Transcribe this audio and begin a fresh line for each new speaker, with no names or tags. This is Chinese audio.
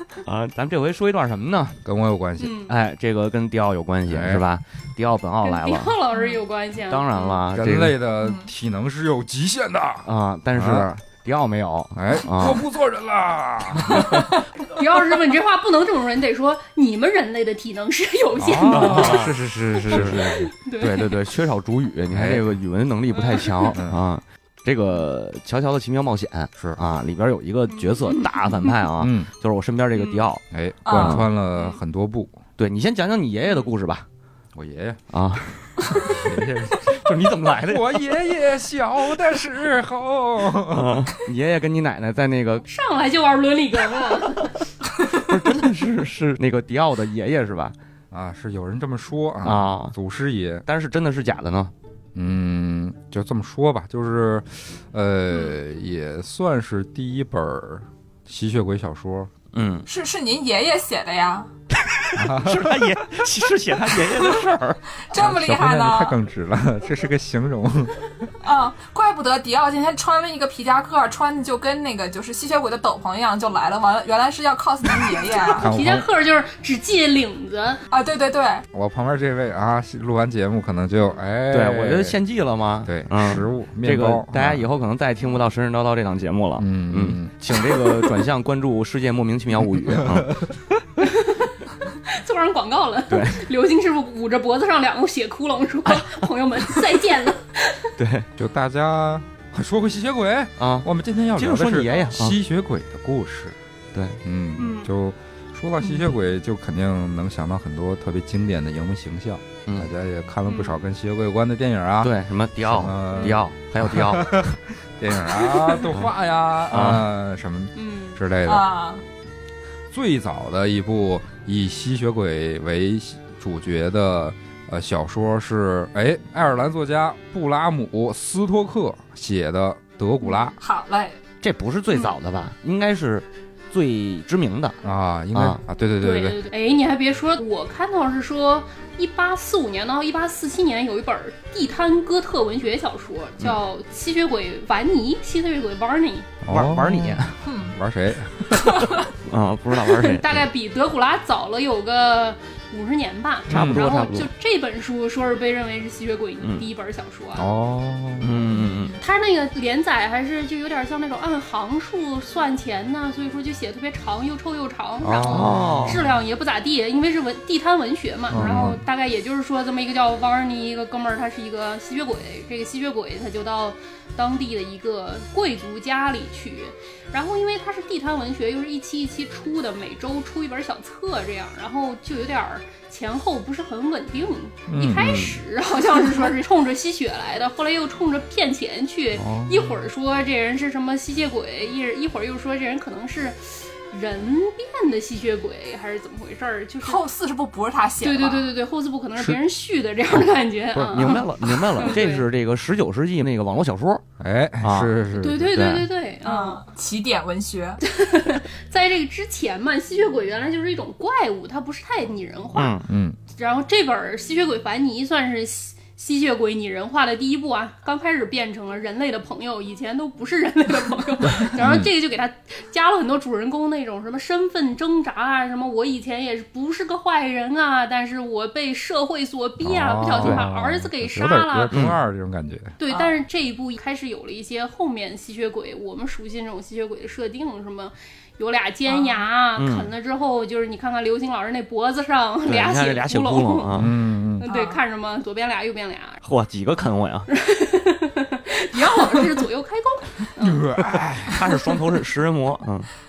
啊，咱们这回说一段什么呢？
跟我有关系。
嗯，
哎，这个跟迪奥有关系
哎
是吧？迪奥本奥
跟
来
迪
了，嗯
奥老师有关系啊。
当然了，这
人
个
类的体能是有极限的。
啊，但是
啊
迪奥没 有，
哎，
啊
我不做人啦！
嗯。迪奥师傅，你这话不能这么说，你得说你们人类的体能是有限的。
啊
是是是 是是是，
对对对，缺少主语，你看
哎
这个语文能力不太强
嗯
啊。这个《乔乔的奇妙冒险》
是
啊，里边有一个角色大反派啊，
嗯，
就是我身边这个迪奥。
哎，贯穿了很多部。
对你先讲讲你爷爷的故事吧。
我爷爷，
啊，
爷爷，
就是你怎么来的呀？
我爷爷小的时候，
啊你爷爷跟你奶奶在那个
上来就玩伦理梗
啊
了。
不是真的是是那个迪奥的爷爷是吧？
啊，是有人这么说啊，
啊，
祖师爷，
但是真的是假的呢？
嗯，就这么说吧，就是，呃，
嗯
也算是第一本儿吸血鬼小说。
嗯，
是是您爷爷写的呀？
是他爷，是写他爷爷的事儿。
这么厉
啊小姑
害
娘
呢
你太？耿直了，这是个形容。
嗯，怪不得迪奥今天穿了一个皮夹克，穿的就跟那个就是吸血鬼的斗篷一样就来了。完了，原来是要 cos 你爷爷啊！
看我
皮夹
旁
克就是只系领子，
啊，对对对，
我旁边这位啊，录完节目可能就哎，
对，我觉得献祭了吗？
对
嗯，
食物
这
面
个
包，
大家
啊
以后可能再也听不到神神叨叨这档节目了。
嗯
嗯
嗯，
请这个转向关注《世界莫名其妙物语》 啊。
做上广告了。
对，
刘星师傅捂着脖子上两个血窟窿 说：“朋友们，再见了。
对
就大家说回吸血鬼，
啊，
我们今天要
接
聊
着说你
的是
爷爷啊。
吸血鬼的故事。
对，
嗯
嗯，
就说到吸血鬼，就肯定能想到很多特别经典的荧幕形象，
嗯
大家也看了不
嗯
少跟吸血鬼有关的电影啊，
对，什么迪
什
奥、
么
迪奥，还有迪奥，
电影啊、动画呀啊什么”
嗯，
之类的。
啊，
最早的一部以吸血鬼为主角的呃小说是，哎，爱尔兰作家布拉姆斯托克写的《德古拉
好嘞，
这不是最早的吧？应该是最知名的。》
啊，应该
啊
啊，对对对
对
对，
对对。哎，你还别说，我看到是说。一八四五年到一八四七年，有一本地摊哥特文学小说，
嗯
叫《吸血鬼玩尼》，吸血鬼玩尼，。
哦
玩玩 你
嗯，
玩谁？
啊，不知道玩 谁
大概比德古拉早了有个五十年吧。
嗯差不多，
然
差
后
不多
就。这本书说是被认为是吸血鬼
嗯
第一本小说啊，
哦，
嗯嗯
它那个连载还是就有点像那种按行数算钱呢，所以说就写得特别长，又臭又长，然
嗯，
后
哦，
质量也不咋地，因为是文地摊文学嘛
嗯。
然后大概也就是说，这么一个叫王尔尼一个哥们儿，他是一个吸血鬼，这个吸血鬼他就到当地的一个贵族家里去，然后因为它是地摊文学，又是一期一期出的，每周出一本小册这样，然后就有点儿前后不是很稳定，
嗯
一开始 好像是说是冲着吸血来的，后来又冲着骗钱去，
哦
一会儿说这人是什么吸血鬼，一一会儿又说这人可能是人变的吸血鬼，还是怎么回事儿？就是
后四十部不是他写的
对
吧，
对对对对，后四部可能是
是
别人续的这样的感觉
不是
啊，。
明白了，明白 了，
嗯
这
对
是这个十九世纪那个网络小说，
哎
啊，
是是是，
对对对对
对
对，啊，
嗯，起点文学，
在这个之前嘛，吸血鬼原来就是一种怪物，它不是太拟人化。
嗯，
嗯，
然后这本儿《吸血鬼凡尼》算是吸吸血鬼拟人化的第一部啊，刚开始变成了人类的朋友，以前都不是人类的朋 友。然后这个就给他加了很多主人公那种什么身份挣扎啊，什么我以前也是不是个坏人啊，但是我被社会所逼啊，
哦
不小心把
对
儿子给杀
有点有点
了。
中二这种感觉。
对
啊，
但是这一部开始有了一些后面吸血鬼，我们熟悉那种吸血鬼的设定，什么有俩尖牙，啊
嗯
啃了之后就是你看看刘星老师那脖子上
对，
俩
你看这
血
俩血窟
窿
窿，啊，
嗯，
嗯，对，
啊
看什么左边俩，右边俩，
嚯，几个啃 我呀？
迪奥老师是左右开弓。
他是双头是食人魔，嗯，